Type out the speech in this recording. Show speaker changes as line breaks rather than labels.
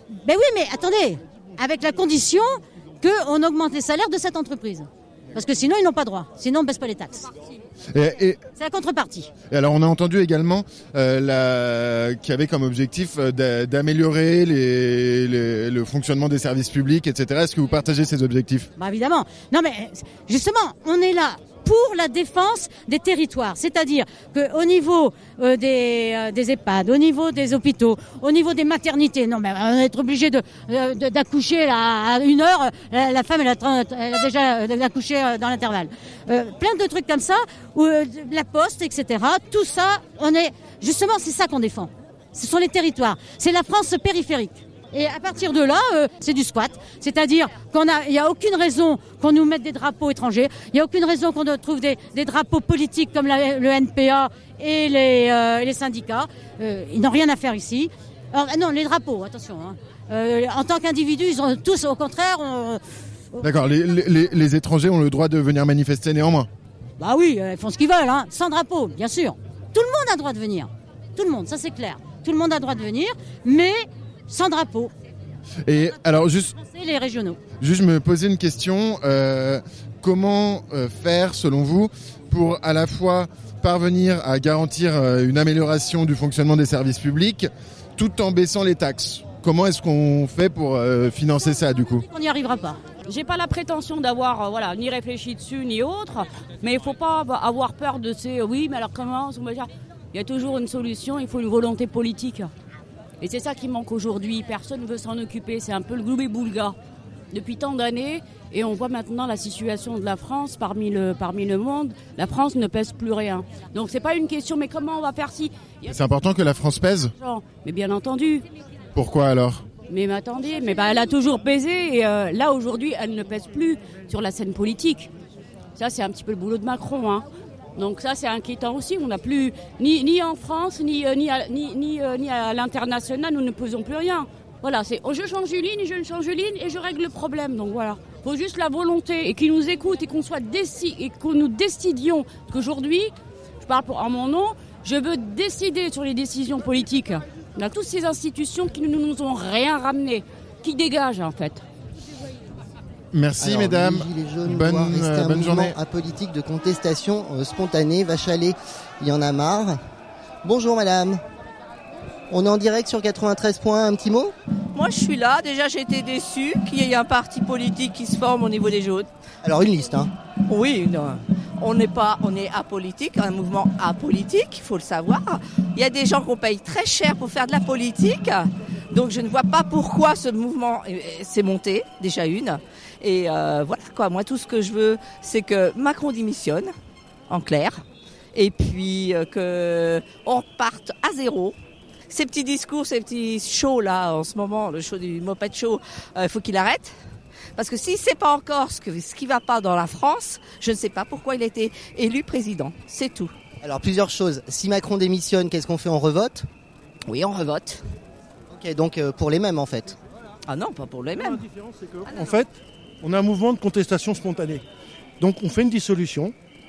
Ben oui, mais attendez, avec la condition qu'on augmente les salaires de cette entreprise. Parce que sinon, ils n'ont pas droit. Sinon, on ne baisse pas les taxes. C'est la contrepartie.
Et alors, on a entendu également euh, qu'il y avait comme objectif euh, d'améliorer le fonctionnement des services publics, etc. Est-ce que vous partagez ces objectifs?
Bah, Évidemment. Non, mais justement, on est là pour la défense des territoires. C'est-à-dire qu'au niveau euh, des, euh, des EHPAD, au niveau des hôpitaux, au niveau des maternités, non mais on va être obligé d'accoucher de, d'accoucher à une heure, la, femme elle a, déjà accouché dans l'intervalle. plein de trucs comme ça, la poste, etc. Tout ça, on est justement c'est ça qu'on défend. Ce sont les territoires. C'est la France périphérique. Et à partir de là, euh, c'est du squat. C'est-à-dire qu'on a, il n'y a aucune raison qu'on nous mette des drapeaux étrangers. Il n'y a aucune raison qu'on trouve des, des, drapeaux politiques comme le NPA et les, euh, les syndicats. Euh, ils n'ont rien à faire ici. Alors, non, les drapeaux, attention. Hein. en tant qu'individus, ils ont tous, au contraire.
D'accord. Les, les, les, étrangers ont le droit de venir manifester néanmoins.
Bah oui, ils font ce qu'ils veulent, hein, sans drapeau, bien sûr. Tout le monde a le droit de venir. Tout le monde, ça c'est clair. Tout le monde a le droit de venir, mais sans drapeau.
Et alors juste
les régionaux.
Juste me poser une question euh, comment euh, faire selon vous pour à la fois parvenir à garantir euh, une amélioration du fonctionnement des services publics tout en baissant les taxes? Comment est-ce qu'on fait pour financer ça du coup?
On n'y arrivera pas.
J'ai pas la prétention d'avoir voilà ni réfléchi dessus ni autre, mais il faut pas avoir peur de ces oui mais alors comment Il y a toujours une solution, il faut une volonté politique. Et c'est ça qui manque aujourd'hui. Personne ne veut s'en occuper. C'est un peu le gloubé-boulga depuis tant d'années. Et on voit maintenant la situation de la France parmi le, parmi le monde. La France ne pèse plus rien. Donc c'est pas une question, mais comment on va faire si.
C'est important que la France pèse?
Mais bien entendu.
Pourquoi alors?
Mais, attendez, mais bah, elle a toujours pesé et euh, là aujourd'hui elle ne pèse plus sur la scène politique. Ça c'est un petit peu le boulot de Macron. Hein. Donc ça, c'est inquiétant aussi. On n'a plus, ni, ni en France, ni, euh, ni, à, euh, ni à l'international, nous ne pesons plus rien. Voilà, c'est oh, je change une ligne, je ne change une ligne et je règle le problème. Donc voilà, faut juste la volonté et qu'ils nous écoutent et qu'on soit déci et que nous décidions qu'aujourd'hui, je parle en mon nom, je veux décider sur les décisions politiques. On a toutes ces institutions qui ne nous ont rien ramené, qui dégagent en fait.
Merci mesdames.
bonne, euh, bonne journée. politique de contestation euh, spontanée. Va chaler, il y en a marre. Bonjour madame. On est en direct sur 93 points, un petit mot?
Moi je suis là, déjà j'ai été déçu qu'il y ait un parti politique qui se forme au niveau des jaunes.
Alors une liste, hein
Oui, on n'est pas, on est apolitique, un mouvement apolitique, il faut le savoir. Il y a des gens qu'on paye très cher pour faire de la politique, donc je ne vois pas pourquoi ce mouvement s'est monté, déjà une. Et euh, voilà quoi, moi tout ce que je veux, c'est que Macron démissionne, en clair, et puis euh, que on parte à zéro. Ces petits discours, ces petits shows là en ce moment, le show du Moped Show, euh, il faut qu'il arrête. Parce que si c'est pas encore ce, que, ce qui va pas dans la France, je ne sais pas pourquoi il a été élu président. C'est tout.
Alors plusieurs choses. Si Macron démissionne, qu'est-ce qu'on fait? On revote?
Oui, on revote.
Ok, donc pour les mêmes en fait.
Ah non, pas pour les mêmes.
en fait, on a un mouvement de contestation spontanée. Donc on fait une dissolution,